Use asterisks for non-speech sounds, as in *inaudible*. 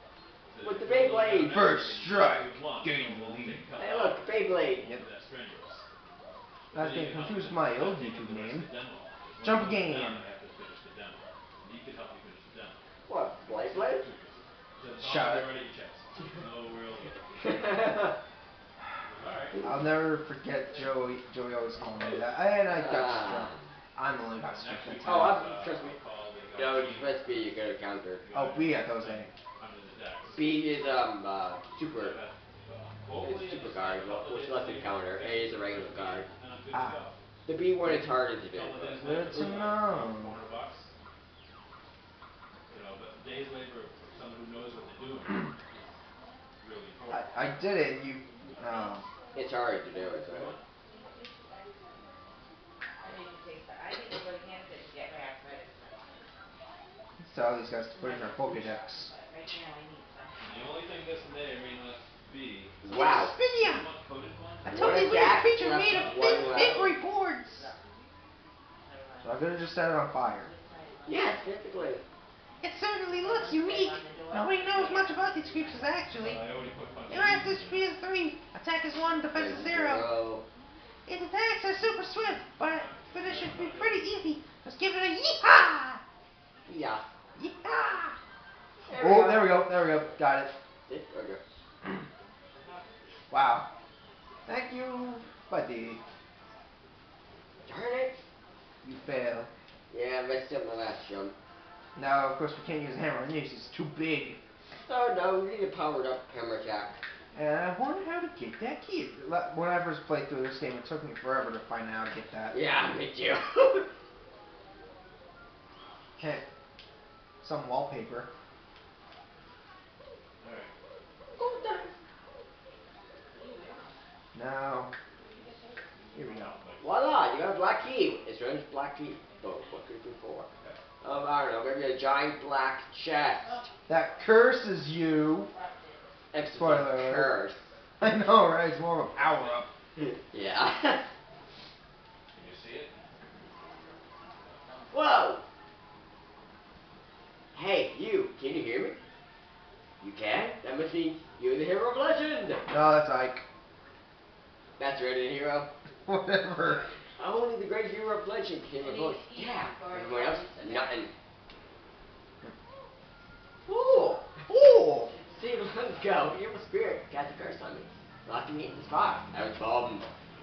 One left. With the Beyblade. First strike, gain the lead. Hey, look, Beyblade. Yep. Not getting confused with my old YouTube name. Jump again. What, Beyblade? Shot it. No real. *laughs* Alright. I'll never forget Joey. Joey always called me that. And I got Ah. struck. I'm the only guy struck that Oh, time. I'm, trust me. No, it's supposed to be you get a counter. Oh, B, I thought it was A. B is, um, uh, super. It's super guard, which lets it counter. A is a regular guard. Ah. The B one is harder to do. Good to know. You know, but days labor for someone who knows what they're doing is really important. I, I did it. You. Oh. It's hard to do it, so. I think it takes, I think it really to get back, but, Let's tell these guys to put in their Pokedex. The only thing this may or may not be. Wow. Spinia! Much coated one? A What totally is weird that? creature made of one thin, left. thick boards. So I could have just set it on fire. Yes, typically. It certainly looks unique. Nobody knows much about these creatures actually. Uh, I already put punches. Your speed is 3, attack is 1, defense is 0. Its attacks are super swift, but finish should be pretty easy. Just give it a yeehaw! Yeah. Yeehaw! Oh, there we go, there we go. Got it. Okay. *clears throat* Wow. Thank you, buddy. Darn it. You fail. Yeah, I messed up my last jump. Now, of course, we can't use hammer and use. It's too big. Oh no, we need a powered up hammer attack. And I wonder how to get that key. When I first played through this game, it took me forever to find out how to get that. Yeah, me too. *laughs* Heck, some wallpaper. Alright. oh, darn. Now, here we go. Voila, you got a black key. It's running black key. Oh, what could it be for? Um, I don't know, maybe a giant black chest. That curses you. Emphasis Spoiler on curse. *laughs* I know, right? It's more of a power up. *laughs* yeah. Can you see it? Whoa! Hey, you, can you hear me? You can? That must mean you're the hero of legend! No, that's Ike. That's right, a hero. *laughs* Whatever. Only the great hero of legend can hear my voice. Yeah, everyone else, nothing. Ooh! Oh! *laughs* go. Evil spirit got the curse on me. Locking me in the spot. I was bomb.